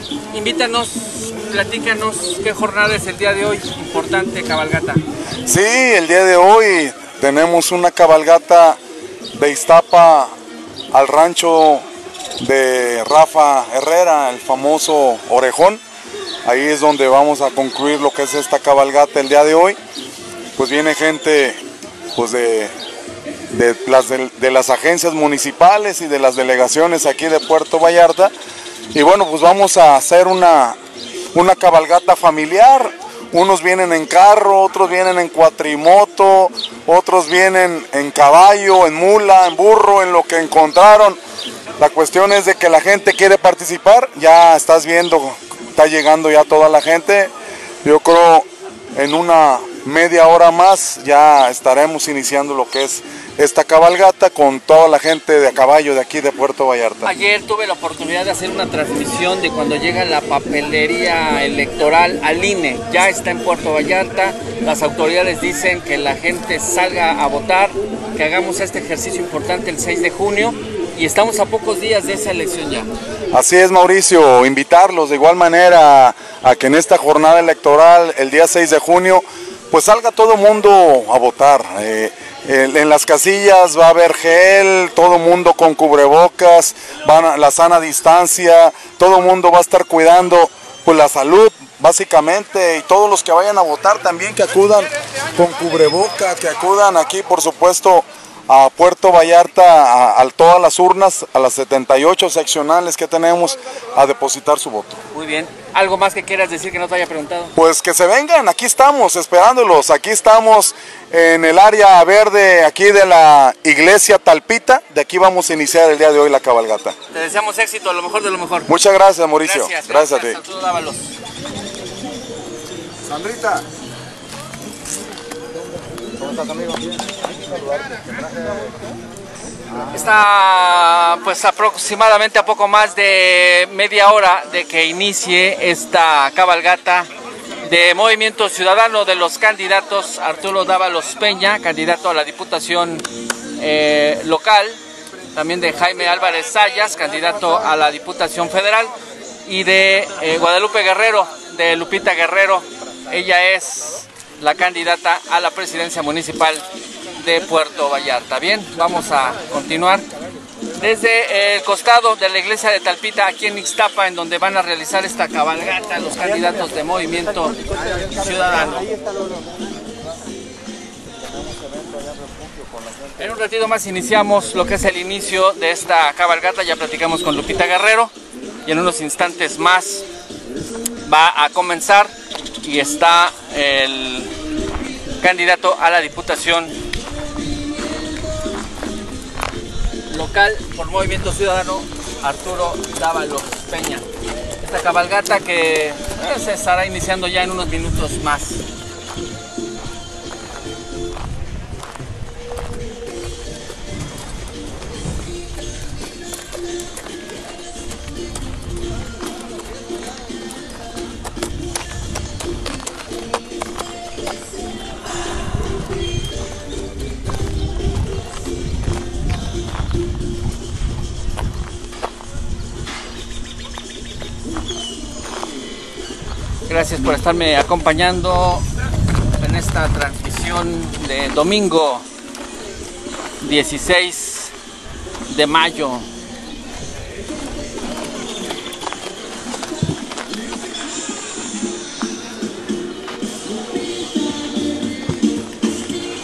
Invítanos, platícanos qué jornada es el día de hoy. Importante cabalgata. Sí, el día de hoy tenemos una cabalgata de Iztapa al rancho de Rafa Herrera, el famoso Orejón. Ahí es donde vamos a concluir lo que es esta cabalgata el día de hoy. Pues viene gente pues de, de las, de- las agencias municipales y de las delegaciones aquí de Puerto Vallarta. Y bueno, pues vamos a hacer una, una cabalgata familiar. Unos vienen en carro, otros vienen en cuatrimoto, otros vienen en caballo, en mula, en burro, en lo que encontraron. La cuestión es de que la gente quiere participar. Ya estás viendo, está llegando ya toda la gente. Yo creo en una media hora más ya estaremos iniciando lo que es esta cabalgata con toda la gente de a caballo de aquí de Puerto Vallarta. Ayer tuve la oportunidad de hacer una transmisión de cuando llega la papelería electoral al INE. Ya está en Puerto Vallarta. Las autoridades dicen que la gente salga a votar, que hagamos este ejercicio importante el 6 de junio y estamos a pocos días de esa elección ya. Así es, Mauricio, invitarlos de igual manera a que en esta jornada electoral, el día 6 de junio, pues salga todo mundo a votar. Eh, en las casillas va a haber gel, todo mundo con cubrebocas, van a la sana distancia, todo mundo va a estar cuidando pues la salud básicamente y todos los que vayan a votar también que acudan con cubreboca, que acudan aquí por supuesto a Puerto Vallarta, a, a todas las urnas, a las 78 seccionales que tenemos, a depositar su voto. Muy bien. ¿Algo más que quieras decir que no te haya preguntado? Pues que se vengan, aquí estamos esperándolos, aquí estamos en el área verde, aquí de la iglesia Talpita, de aquí vamos a iniciar el día de hoy la cabalgata. Te deseamos éxito, lo mejor de lo mejor. Muchas gracias, Mauricio. Gracias, gracias, a ti. Está pues aproximadamente a poco más de media hora de que inicie esta cabalgata de Movimiento Ciudadano de los candidatos Arturo Dávalos Peña, candidato a la Diputación eh, local, también de Jaime Álvarez Sayas, candidato a la Diputación Federal, y de eh, Guadalupe Guerrero, de Lupita Guerrero. Ella es la candidata a la presidencia municipal de Puerto Vallarta. Bien, vamos a continuar desde el costado de la iglesia de Talpita, aquí en Ixtapa, en donde van a realizar esta cabalgata los candidatos de Movimiento Ciudadano. En un ratito más iniciamos lo que es el inicio de esta cabalgata, ya platicamos con Lupita Guerrero y en unos instantes más va a comenzar y está el candidato a la Diputación local por Movimiento Ciudadano, Arturo Dávalos Peña. Esta cabalgata que eh, se estará iniciando ya en unos minutos más. Gracias por estarme acompañando en esta transmisión de domingo 16 de mayo.